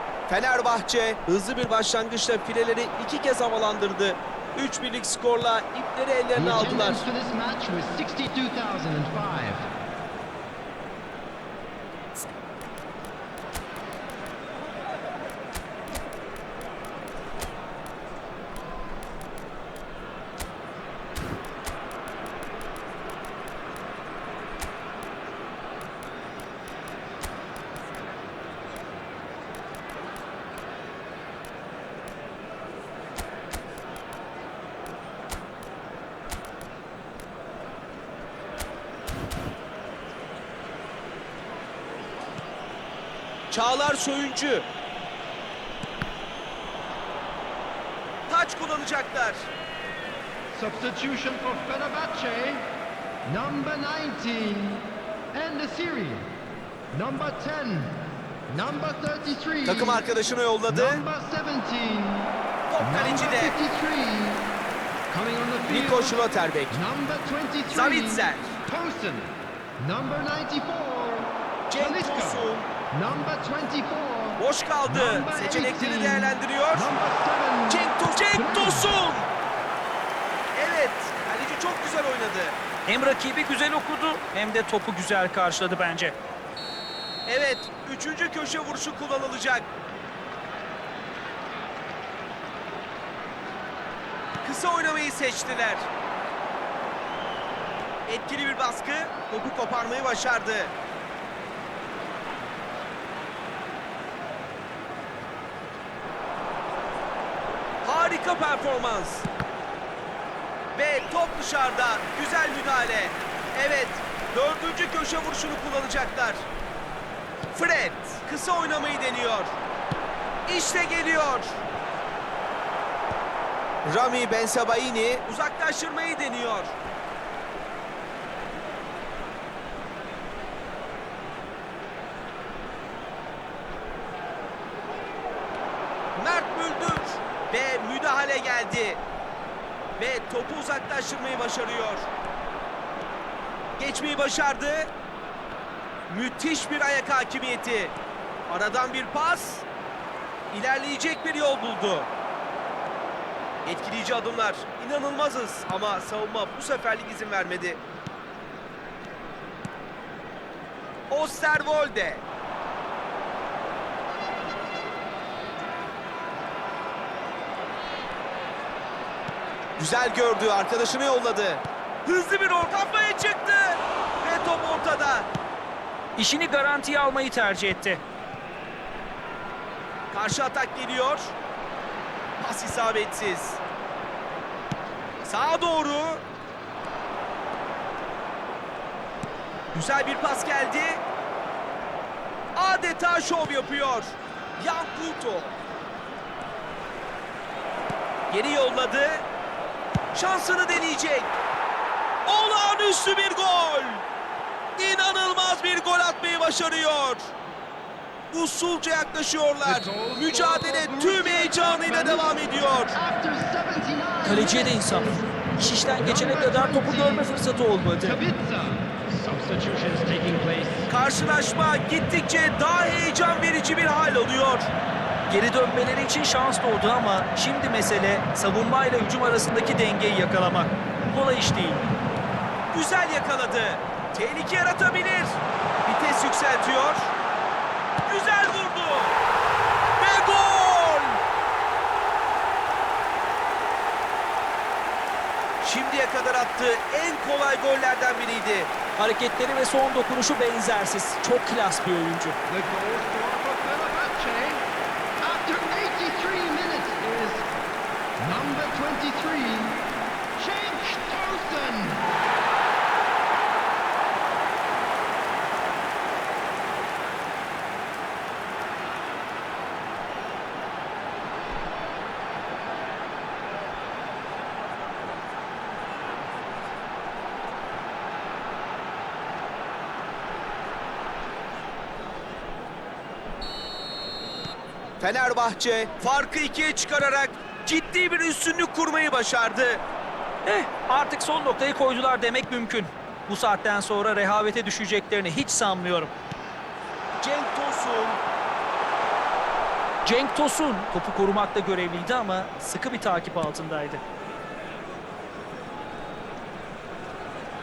Fenerbahçe hızlı bir başlangıçla fileleri iki kez havalandırdı. 3 birlik skorla ipleri ellerine aldılar. Çağlar Söyüncü. Taç kullanacaklar. Substitution for Fenerbahce, number 19, and the series, number 10, number 33, Takım arkadaşını yolladı. number 17, Top number kalecide. 53, coming on the field, Nico Schlotterbeck. number 23, Zavitzer. Tosin, number 94, Cenk Tosun. Number 24, Boş kaldı. Seçenekleri 18, değerlendiriyor. number 7, Cenk, Tosun. Cenk Tosun. Evet. Kaleci çok güzel oynadı. Hem rakibi güzel okudu hem de topu güzel karşıladı bence. Evet. Üçüncü köşe vuruşu kullanılacak. Kısa oynamayı seçtiler. Etkili bir baskı. Topu koparmayı başardı. Harika performans. Ve top dışarıda. Güzel müdahale. Evet. Dördüncü köşe vuruşunu kullanacaklar. Fred kısa oynamayı deniyor. İşte geliyor. Rami Bensabaini uzaklaştırmayı deniyor. Mert Müldür ve müdahale geldi. Ve topu uzaklaştırmayı başarıyor. Geçmeyi başardı. Müthiş bir ayak hakimiyeti. Aradan bir pas. İlerleyecek bir yol buldu. Etkileyici adımlar. İnanılmazız ama savunma bu seferlik izin vermedi. Osterwolde. Güzel gördü. Arkadaşını yolladı. Hızlı bir orta kafaya çıktı. Ve top ortada. İşini garantiye almayı tercih etti. Karşı atak geliyor. Pas isabetsiz. Sağa doğru. Güzel bir pas geldi. Adeta şov yapıyor. Yan. Geri yolladı. Şansını deneyecek. Olağanüstü bir gol. İnanılmaz bir gol atmayı başarıyor. Usulca yaklaşıyorlar. Mücadele tüm heyecanıyla devam ediyor. after 79 Kaleciye de insaf. İş işten geçene kadar topu görme fırsatı olmadı. Karşılaşma gittikçe daha heyecan verici bir hal alıyor. Geri dönmeleri için şans doğdu ama şimdi mesele savunmayla hücum arasındaki dengeyi yakalamak. Kolay iş değil. Güzel yakaladı. Tehlike yaratabilir. Vites yükseltiyor. Güzel vurdu. Ve gol! Şimdiye kadar attığı en kolay gollerden biriydi. Hareketleri ve son dokunuşu benzersiz. Çok klas bir oyuncu. Fenerbahçe farkı ikiye çıkararak ciddi bir üstünlük kurmayı başardı. Eh artık son noktayı koydular demek mümkün. Bu saatten sonra rehavete düşeceklerini hiç sanmıyorum. Cenk Tosun Cenk Tosun topu korumakta görevliydi ama sıkı bir takip altındaydı.